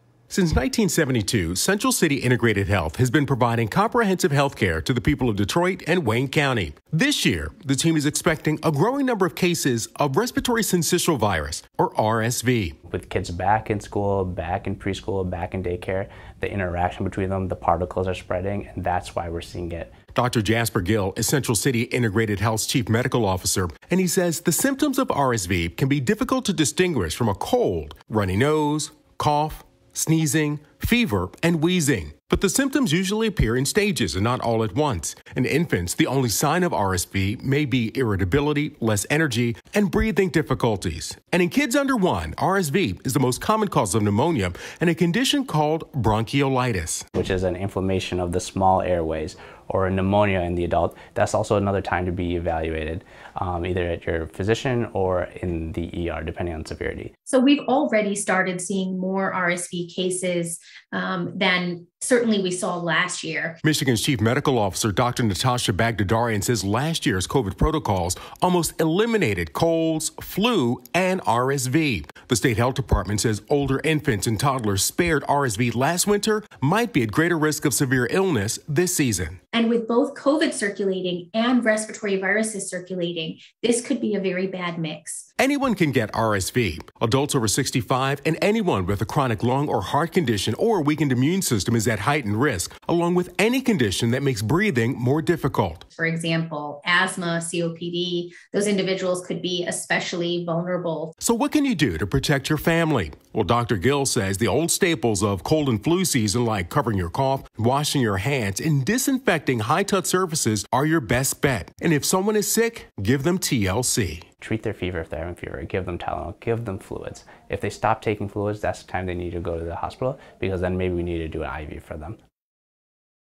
Since 1972, Central City Integrated Health has been providing comprehensive health care to the people of Detroit and Wayne County. This year, the team is expecting a growing number of cases of respiratory syncytial virus, or RSV. With kids back in school, back in preschool, back in daycare, the interaction between them, the particles are spreading, and that's why we're seeing it. Dr. Jasper Gill is Central City Integrated Health's chief medical officer, and he says the symptoms of RSV can be difficult to distinguish from a cold, runny nose, cough, sneezing, fever, and wheezing. But the symptoms usually appear in stages and not all at once. In infants, the only sign of RSV may be irritability, less energy, and breathing difficulties. And in kids under one, RSV is the most common cause of pneumonia and a condition called bronchiolitis, which is an inflammation of the small airways or a pneumonia in the adult. That's also another time to be evaluated, um, either at your physician or in the ER, depending on severity. So we've already started seeing more RSV cases um, than certainly we saw last year. Michigan's chief medical officer, Dr. Natasha Bagdasarian, says last year's COVID protocols almost eliminated colds, flu, and RSV. The state health department says older infants and toddlers spared RSV last winter might be at greater risk of severe illness this season. And with both COVID circulating and respiratory viruses circulating, this could be a very bad mix. Anyone can get RSV. Adults over 65 and anyone with a chronic lung or heart condition or weakened immune system is at heightened risk, along with any condition that makes breathing more difficult. For example, asthma, COPD, those individuals could be especially vulnerable. So, what can you do to protect your family? Well, Dr. Gill says the old staples of cold and flu season, like covering your cough, washing your hands, and disinfecting high touch surfaces, are your best bet. And if someone is sick, give them TLC treat their fever if they're having fever, give them Tylenol, give them fluids. If they stop taking fluids, that's the time they need to go to the hospital because then maybe we need to do an IV for them.